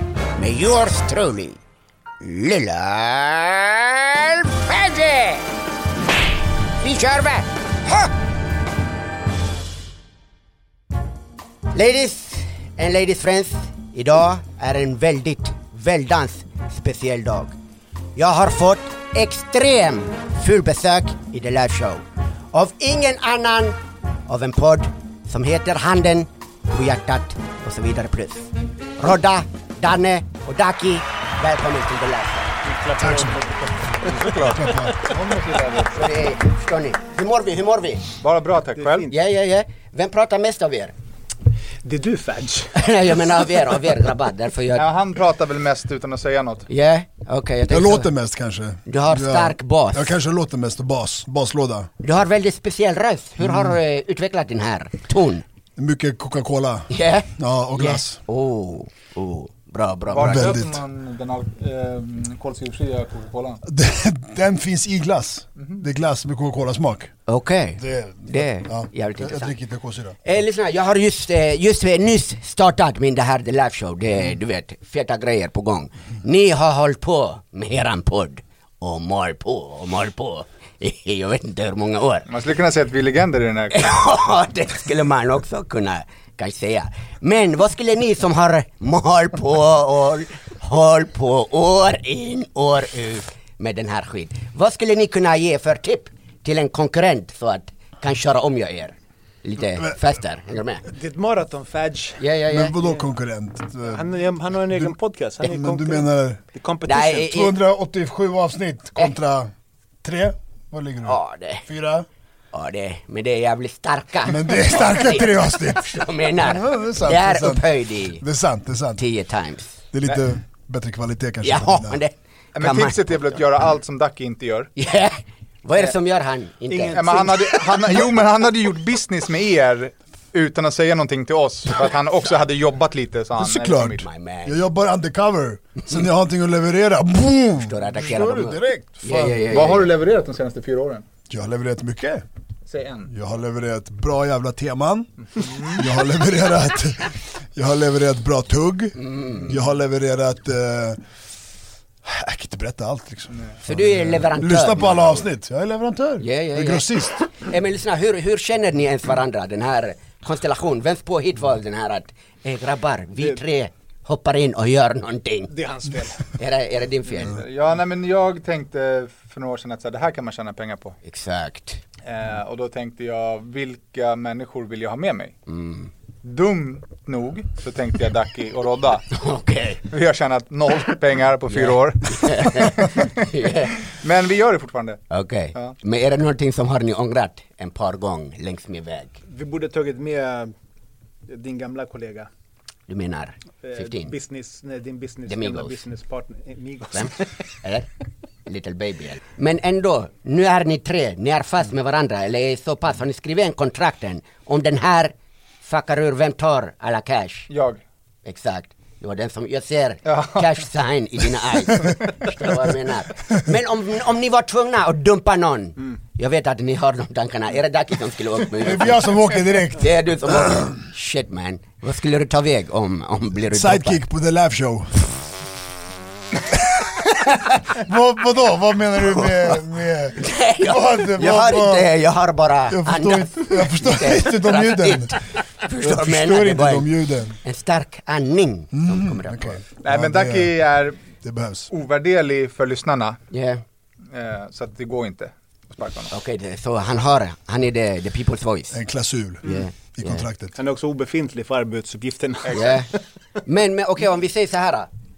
Med yours truly, Lilla Freddy! Vi kör va! Ha! Ladies and ladies friends. Idag är en väldigt, väldans speciell dag. Jag har fått extrem fullbesök i The Live Show. Av ingen annan av en podd som heter Handen på hjärtat och så vidare plus. Rodda, Danne och Daki, välkommen till The Live Show. Tack så mycket. Så det är, förstår ni? Hur mår vi? Hur mår vi? Bara bra tack själv. Ja, ja, ja. Vem pratar mest av er? Det är du Fadge. Nej, jag menar av er, av er grabbar. Därför jag... Ja, Ja, han pratar väl mest utan att säga något. okej. jag Jag tänkte- låter mest kanske. Liksom. Du har Jag- stark bas. Jag kanske låter mest bas, baslåda. Du har väldigt speciell röst. Hur Mm. har du eh, utvecklat den här ton? Mycket Coca-Cola. Yeah. Ja, och glass. Yeah. Oh, oh. Bra, bra, Var bra. Väldigt. köper man den äh, kolsyrefria Coca-Cola? Den, den finns i glass. Det är glass med Coca-Cola-smak. Okej. Det, Mhm. Det är jävligt jag, jag intressant. dricker inte kolsyra. Eh, lyssna, jag har just, eh, just eh, nyss startat min det här The Live Show. Det, Mm. är, Du vet, feta grejer på gång. Ni har hållit på med eran podd och mal på och mal på. I jag vet inte hur många år. Man skulle kunna säga att vi är legender i den här. Ja, det skulle man också kunna kanske säga. Men vad skulle ni som har mal på och håll på år in år ut med den här skit. Vad skulle ni kunna ge för tipp till en konkurrent så att kan köra om jag er? Lite faster, hänger du med? Det är ett maraton Fadge. Ja, ja, ja. Men vadå konkurrent? Eh, Han, är- han har en egen podcast, han är Men du konkurrent. menar Det är competition. Nej, eh, i- i- 287 avsnitt kontra tre? Vad ligger du? Ja, det, Fyra? ja, det, men det är jävligt starka. Men det är starka tre avsnitt. Jag menar, Ja, det är sant, det det är är sant. upphöjd i Det är sant, det är sant. 10 times. Det är lite bättre kvalitet kanske. Ja, på men mina. det Nej, kan Men tipset är väl att göra allt som Ducky inte gör. Ja, Vad är det som gör han inte? Ingen- Nej, men han hade, han, jo men han hade gjort business med er utan att säga någonting till oss. För att han också hade jobbat lite så han. Såklart. My man. Jag jobbar undercover. Sen jag har någonting att leverera. Boom! Står och attackerar Förstår dem. du direkt? Fan. Ja, ja, ja, ja. Vad har du levererat de senaste fyra åren? Jag har levererat mycket. Säg en. Jag har levererat bra jävla teman. Jag har levererat, jag har levererat bra tugg. Mm. Jag har levererat, eh, jag kan inte berätta allt liksom. Så du är leverantör? Lyssna på alla avsnitt, jag är leverantör. Ja, ja, jag är ja. grossist. Eh, men lyssna, hur, hur känner ni ens varandra? Den här konstellationen, vems påhitt var den här att eh, grabbar, vi tre hoppar in och gör någonting. Det är hans fel. Är det, är det din fel? Ja nej men jag tänkte för några år sedan att så här, det här kan man tjäna pengar på. Exakt. Eh, och då tänkte jag, vilka människor vill jag ha med mig? Mm. Dumt nog så tänkte jag Ducky och Rodda. Okej. Vi har tjänat noll pengar på fyra år. Yeah. Men vi gör det fortfarande. Okej. Ja. Men är det någonting som har ni ångrat en par gånger längs min väg? Vi borde tagit med eh, din gamla kollega. Du menar Eh, 15? Business, nej, din business, The gamla Migos. businesspartner, eh, Migos. Vem? Eller? Little baby. eller? Men ändå, nu är ni tre, ni är fast med varandra, eller är så pass, har ni skrivit en kontrakten? Om den här fuckar ur, vem tar alla cash? Jag. Exakt. Det var den som, jag ser Ja. cash sign i dina eyes. Förstår du vad jag menar? Men om, om ni var tvungna att dumpa någon, jag vet att ni har de tankarna, är det Daki som skulle åka Det med är jag som åker direkt. Det är du som åker. Shit man, vad skulle du ta väg om, om blir du dumpad? Sidekick på The Laugh Show. vad, vadå, vad menar du med... med jag, jag vad- vad- har vad- inte, jag har bara Jag förstår andats. inte- jag förstår inte de Raskt. ljuden. Förstår Jag du vad jag förstår menar? Det inte var de en- ljuden. Mm, En stark andning som kommer upp. Okej. Nej Ja, men det- Ducky är Det behövs. ovärderlig för lyssnarna. Yeah. Eh, så att det går inte att sparka honom. Okej, det- så han har, han är the, the people's voice. En klausul Yeah, i yeah. kontraktet. Han är också obefintlig för arbetsuppgifterna. Yeah. Men, men okej om vi säger så här.